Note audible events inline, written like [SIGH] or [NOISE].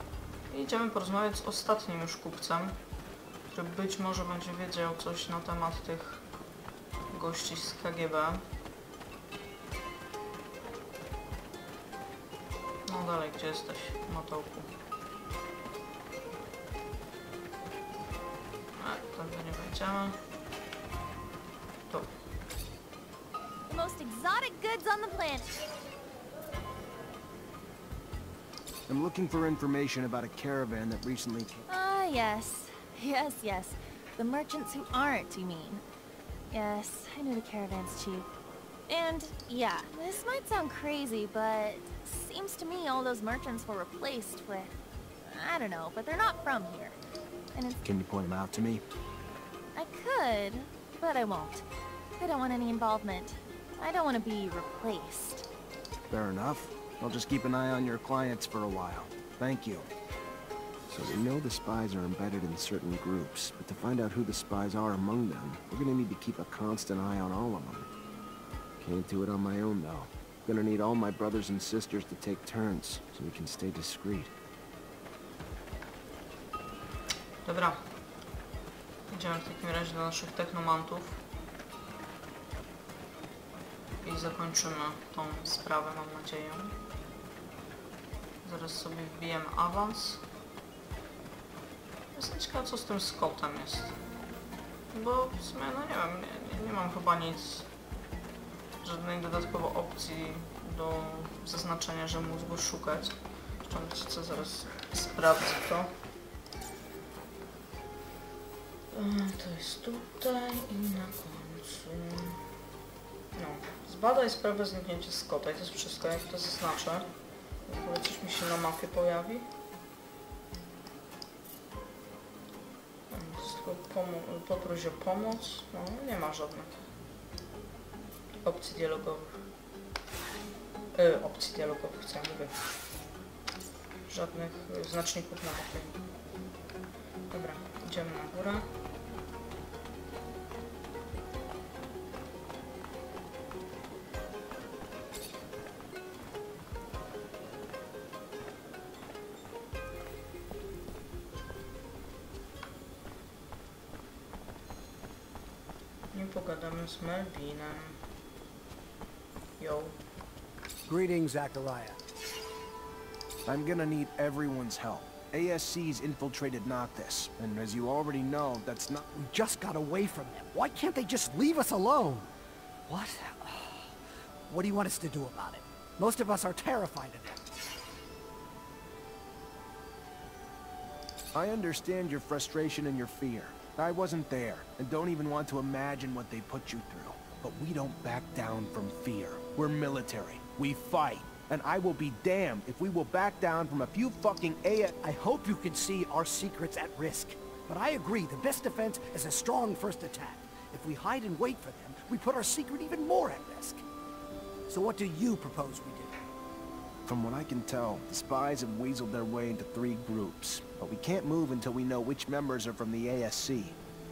Idziemy porozmawiać z ostatnim już kupcem, który być może będzie wiedział coś na temat tych gości z KGB. No dalej, gdzie jesteś, motołku? E, tędy nie wejdziemy. Most exotic goods on the planet. I'm looking for information about a caravan that recently came. Ah, yes. Yes, yes. The merchants who aren't, you mean. Yes, I knew the caravan's chief. And, yeah, this might sound crazy, but seems to me all those merchants were replaced with... I don't know, but they're not from here. And it's... Can you point them out to me? I could, but I won't. I don't want any involvement. I don't want to be replaced. Fair enough. I'll just keep an eye on your clients for a while. Thank you. So we know the spies are embedded in certain groups, but to find out who the spies are among them, we're gonna need to keep a constant eye on all of them. Can't do it on my own, though. Gonna need all my brothers and sisters to take turns, so we can stay discreet. Dobra. Idziemy w takim razie do naszych technomantów. Zakończymy tą sprawę, mam nadzieję. Zaraz sobie wbijemy awans. Jestem ciekawa, co z tym Scottem jest. Bo w sumie, no nie wiem, nie, nie, mam chyba nic, żadnej dodatkowej opcji do zaznaczenia, że móc go szukać. Zresztą co, zaraz sprawdzę to. To jest tutaj i na końcu. No. Zbadaj sprawę zniknięcia Scotta i to jest wszystko, jak to zaznaczę. W coś mi się na mapie pojawi. Poproś o pomoc. No, nie ma żadnych opcji dialogowych. E, opcji dialogowych, co ja mówię. Żadnych e, znaczników na mapie. Dobra, idziemy na górę. Pogadamy z Yo. Greetings, Zachariah. I'm gonna need everyone's help. ASC's infiltrated Noctis, and as you already know, that's not... We just got away from them. Why can't they just leave us alone? What? [SIGHS] What do you want us to do about it? Most of us are terrified of them. I understand your frustration and your fear. I wasn't there, and don't even want to imagine what they put you through. But we don't back down from fear. We're military. We fight. And I will be damned if we will back down from a few fucking A... I hope you can see our secrets at risk. But I agree, the best defense is a strong first attack. If we hide and wait for them, we put our secret even more at risk. So what do you propose we do? From what I can tell, the spies have weaseled their way into three groups. But we can't move until we know which members are from the ASC.